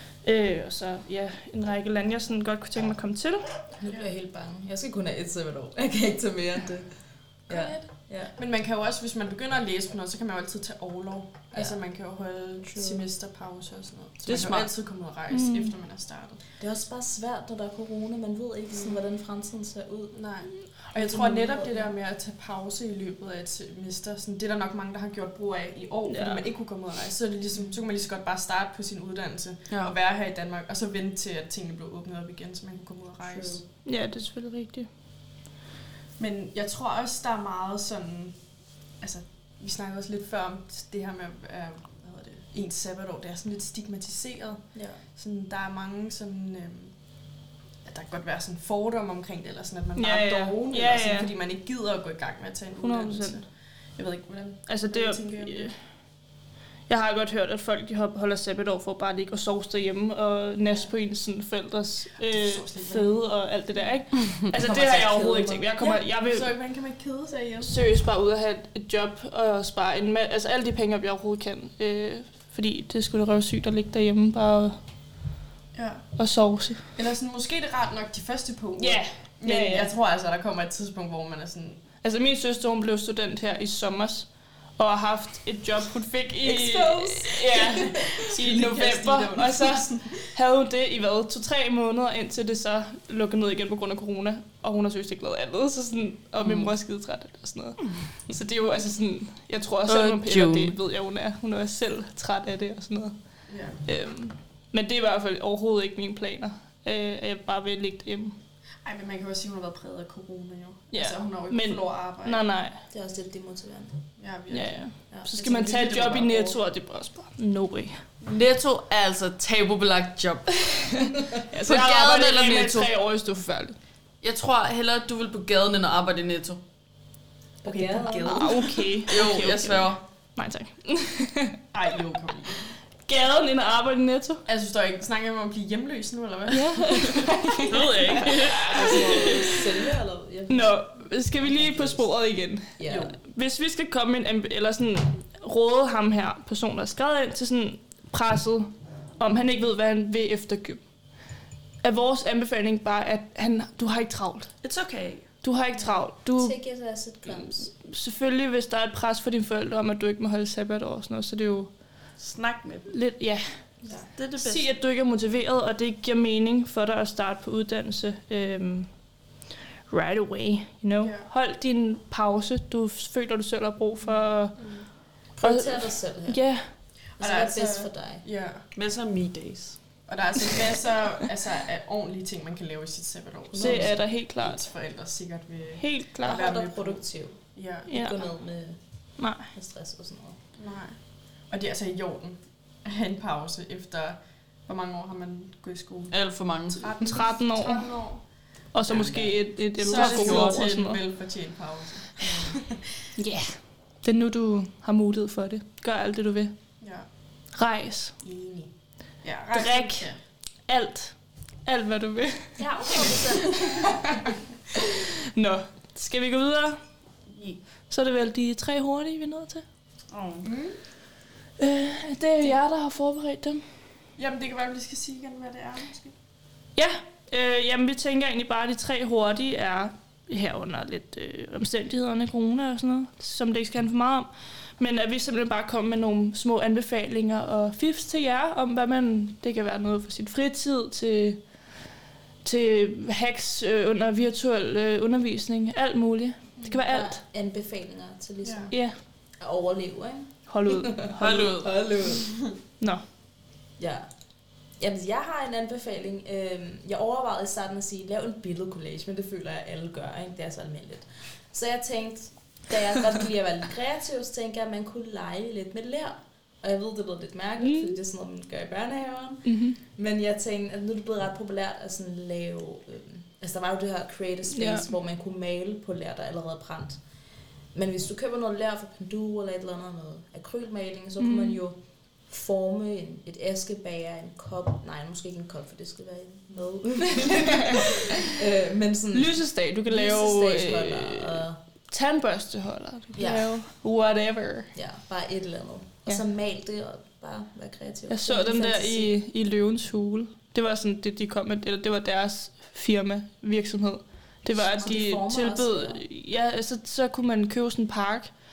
Øh, og så ja, en række lande, jeg sådan godt kunne tænke mig at komme til. Nu bliver jeg helt bange. Jeg skal kun have et sabbatår. Jeg kan ikke tage mere end det. Ja. Ja. ja. Men man kan jo også, hvis man begynder at læse på noget, så kan man jo altid tage overlov. Ja. Altså man kan jo holde True. semesterpause og sådan noget. Det Så er man kan smart. jo altid komme ud og rejse, Mm. mm. efter man er startet. Det er også bare svært, når der er corona. Man ved ikke, Mm. sådan, hvordan fremtiden ser ud. Nej. Og jeg tror netop det der med at tage pause i løbet af et semester, sådan, det er der nok mange, der har gjort brug af i år, ja. Ja. fordi man ikke kunne komme ud og rejse. Så, er det ligesom, så kan man lige så godt bare starte på sin uddannelse ja. og være her i Danmark, og så vente til, at tingene blev åbnet op igen, så man kunne komme ud og rejse. True. Ja, det er selvfølgelig rigtigt. Men jeg tror også, der er meget sådan... Altså, vi snakkede også lidt før om det her med, øh, hvad hedder det, ens sabbatår. Det er sådan lidt stigmatiseret. Ja. Sådan, der er mange sådan... Øh, at der kan godt være sådan fordomme omkring det, eller sådan, at man Ja, bare ja. er doven, Ja, eller sådan, ja. fordi man ikke gider at gå i gang med at tage en 100 uddannelse. Jeg ved ikke, hvordan... Altså det Hvad er, tænker I om det? øh, jeg har godt hørt, at folk de hop- holder sabbatår for bare at ligge og sove derhjemme og næste på ens sådan, forældres Det forstår øh, jeg slet ikke, fede og alt det der, ikke? Altså det til har at jeg overhovedet kede ikke tænkt. Jeg, kommer, jeg vil Så hvordan kan man kede sig igen? seriøst bare ud og have et- et job og spare en ma- altså alle de penge, op, jeg overhovedet kan. Øh, fordi det skulle da røve sygt at ligge derhjemme bare og, Ja. og sovse. Eller sådan, måske er det rart nok de første par uger. Ja, Men ja, ja. jeg tror altså, der kommer et tidspunkt, hvor man er sådan... Altså min søster, hun blev student her i sommer og har haft et job, hun fik Øh. i, Exposed. ja, i lige kaste i november. lån. Og så havde hun det i hvad, to-tre måneder, indtil det så lukkede ned igen på grund af corona. Og hun har søgt ikke lavet andet, så sådan, og Mm. min mor er skide træt og sådan noget. Så det er jo altså sådan, jeg tror også, Og at hun piller, June. det ved jeg, hun er. Hun er også selv træt af det og sådan noget. Ja. Øhm, men det er i hvert fald overhovedet ikke mine planer, øh, at jeg bare vil ligge hjemme. Ej, men man kan jo også sige, at hun har været præget af corona jo. Ja, Ja, altså, hun har jo ikke men- men, fået lov at arbejde. Nej, nej. Det er også lidt demotiverende. Ja, virkelig. Ja, ja. Ja. Så skal man tænker, tage det et er job i bare Netto, og det er også bare, no way. Netto er altså tabubelagt job. Altså, På jeg har gaden arbejdet eller i Rema i Netto? tre år, hvis det er forfærdeligt. Jeg tror hellere, at du vil på gaden, end at arbejde i Netto. Okay, ja. Ah, okay. Jo, okay, okay. jeg sværger. Nej, tak. Ej, jo, kom lige. Gaden ind og arbejde i Netto. Altså, du står ikke snakker om at blive hjemløs nu, eller hvad? Ja. Det ved jeg ikke. Altså, sælge eller? Ja. Nå, skal vi lige på sporet igen. ja. Jo. Hvis vi skal komme en, amb- eller sådan råde ham her, personen der er skrevet ind til sådan presset, om han ikke ved, hvad han vil efter gym. Er vores anbefaling bare, at han, du har ikke travlt. It's okay. Du har ikke travlt. Du, Take it as it comes. selvfølgelig, hvis der er et pres for dine forældre om, at du ikke må holde sabbatår og sådan noget, så det er jo Snak med dem. lidt, ja, Ja. Det er det bedste. Sig, at du ikke er motiveret, og det giver mening for dig at starte på uddannelse øhm, right away. You know? Ja. Hold din pause. Du f- føler, du selv har brug for... Mm. Prioriter dig selv her. Ja, yeah. Og Altså, der hvad er er altså- bedst for dig? Ja. Masser af me-days. Og der er altså masser altså, af ordentlige ting, man kan lave i sit sabbatår. det er da helt klart. Ens forældre sikkert vil... Helt Og klart. være hold dig med på- produktiv. Ja, Ja. Gå ned med, Nej. med stress og sådan noget. nej. Og det er altså i orden at have en pause efter... Hvor mange år har man gået i skole? Alt for mange. 13, 13 år. 13 år. Og så måske et, et Så er det ældre og tid sådan til en noget. velfortjent pause. Ja. Yeah. Det er nu, du har mulighed for det. Gør alt det, du vil. Ja, Rejs. enig. Ja, Drik. Ja. Alt. Alt, hvad du vil. Ja, okay. Så. Nå, skal vi gå videre? Så er det vel de tre hurtige, vi er nået til. Oh. Mm. Øh, det er jo jer, der har forberedt dem. Jamen, det kan være, at vi skal sige igen, hvad det er, måske. Ja, øh, jamen vi tænker egentlig bare, at de tre hurtige er herunder lidt øh, omstændighederne, corona og sådan noget, som det ikke skal handle for meget om. Men at vi simpelthen bare kommer med nogle små anbefalinger og fifs til jer, om hvad man, det kan være noget for sin fritid til, til hacks øh, under virtuel øh, undervisning, alt muligt. Det kan være alt. Anbefalinger til ligesom Ja, yeah. at overleve, ikke? hold ud. Hold ud. Hold ud. Nå, Ja. Jamen, jeg har en anbefaling. Øhm, Jeg overvejede i starten at sige, lav en billedcollage, men det føler jeg, at alle gør. Ikke? Det er så almindeligt. Så jeg tænkte, da jeg godt kan lide at være lidt kreativ, så tænkte jeg, at man kunne lege lidt med lær. Og jeg ved, det er blevet lidt mærkeligt, mm. fordi det er sådan noget, man gør i børnehaven. Mm-hmm. Men jeg tænkte, at nu er det blevet ret populært at sådan lave... Øh, altså, der var jo det her creative space, Ja. ja. hvor man kunne male på lær, der allerede er brændt. Men hvis du køber noget lær fra Panduro eller et eller andet noget akrylmaling, så mm. Mm. kunne man jo forme en, et æskebager, en kop. Nej, måske ikke en kop, for det skal være en med. øh, men sådan... Lysestag, du kan lave lysestagsholder øh, og, tandbørsteholder, du kan Ja. lave whatever. ja, bare et eller andet. Og Ja. så mal det og bare være kreativ. Jeg Det er så min den der fantasi. i, i Løvens Hule. Det var sådan, det, de kom med, eller det var deres firma, virksomhed. Det var, at Så de de former også, tilbød, ja, så, så kunne man købe sådan en park,